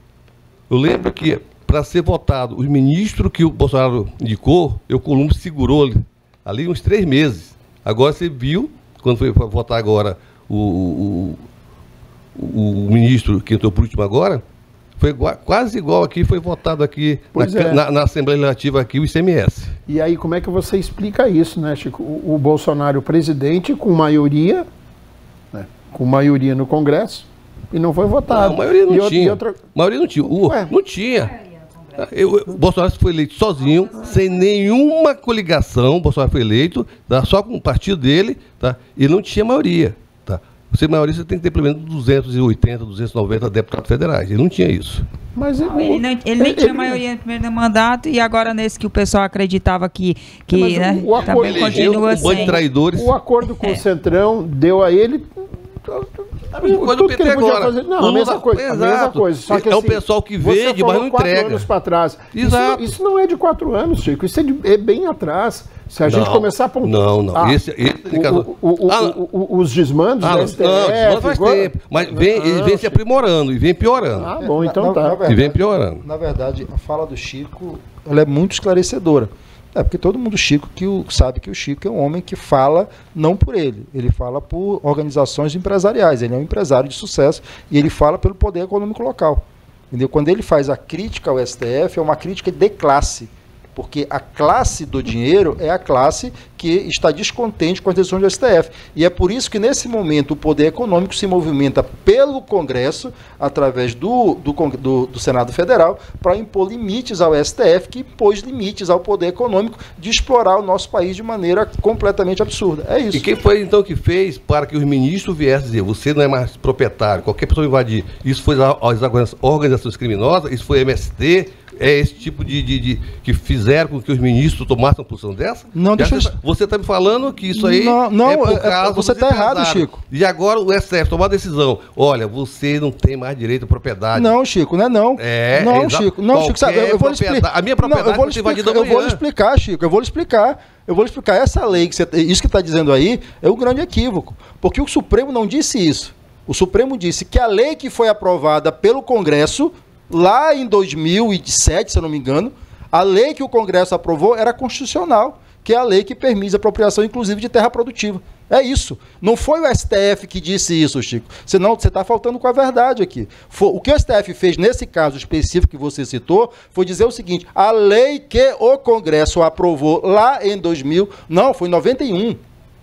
eu lembro que para ser votado, o ministro que o Bolsonaro indicou, eu Columbo segurou ali uns três meses. Agora você viu, quando foi votar agora o, o, o, o ministro que entrou por último agora, foi igual, quase igual aqui, foi votado aqui na, é. na, na, Assembleia Legislativa aqui, o ICMS. E aí como é que você explica isso, né, Chico? O, o Bolsonaro presidente com maioria, né, com maioria no Congresso, e não foi votado. Não, a maioria não e tinha. Outra... A maioria não tinha. O, não tinha. Eu, o Bolsonaro foi eleito sozinho, sem nenhuma coligação. O Bolsonaro foi eleito, tá, só com o partido dele, tá, e não tinha maioria. Tá. Você maioria você tem que ter pelo menos 280, 290 deputados federais. Ele não tinha isso. Mas ele, ele, não, ele nem tinha maioria no primeiro mandato e agora nesse que o pessoal acreditava que, que né, o, o acordo, continua um sem. traidores. O acordo com é. o Centrão deu a ele a mesma coisa do PT agora. Fazer. Não, a mesma coisa. Exato. A mesma coisa. Só que, é assim, o pessoal que vende, mas não entrega. anos para trás. Exato. Isso, isso, não é de quatro anos, Chico. Isso é, de, é bem atrás. Se a não, gente começar a pontuar. Não, não. Ah, esse, esse o, o, o, ah, os desmandos ah, da STF, não, desmando faz agora... tempo. Mas vem, ele vem se aprimorando e vem piorando. Ah, bom, então na, tá. Na verdade, e vem piorando. Na verdade, a fala do Chico ela é muito esclarecedora. É porque todo mundo Chico que o, sabe que o Chico é um homem que fala não por ele, ele fala por organizações empresariais. Ele é um empresário de sucesso e ele fala pelo poder econômico local. Entendeu? Quando ele faz a crítica ao STF, é uma crítica de classe porque a classe do dinheiro é a classe que está descontente com as decisões do STF. E é por isso que, nesse momento, o poder econômico se movimenta pelo Congresso, através do, do, do, do Senado Federal, para impor limites ao STF, que impôs limites ao poder econômico de explorar o nosso país de maneira completamente absurda. É isso. E quem foi, então, que fez para que os ministros viessem dizer você não é mais proprietário, qualquer pessoa invadir? Isso foi as organizações criminosas, isso foi MST, é esse tipo de, de, de, que fizeram com que os ministros tomassem uma posição dessa? Não, deixa eu... Você está me falando que isso aí não, não, é por é, causa Você está errado, Chico. E agora o STF tomar a decisão. Olha, você não tem mais direito à propriedade. Não, Chico, não é não. É, não, é Chico. Não, Chico, sabe, eu, eu vou explicar. A minha propriedade não, eu vou explicar, Eu vou lhe explicar, Chico, eu vou lhe explicar. Eu vou lhe explicar. Essa lei, que você, isso que está dizendo aí, é um grande equívoco. Porque o Supremo não disse isso. O Supremo disse que a lei que foi aprovada pelo Congresso lá em 2007, se eu não me engano, a lei que o Congresso aprovou era constitucional, que é a lei que permite a apropriação, inclusive, de terra produtiva. É isso. Não foi o STF que disse isso, Chico. Senão você está faltando com a verdade aqui. Foi, o que o STF fez nesse caso específico que você citou foi dizer o seguinte: a lei que o Congresso aprovou lá em 2000, não, foi em 91.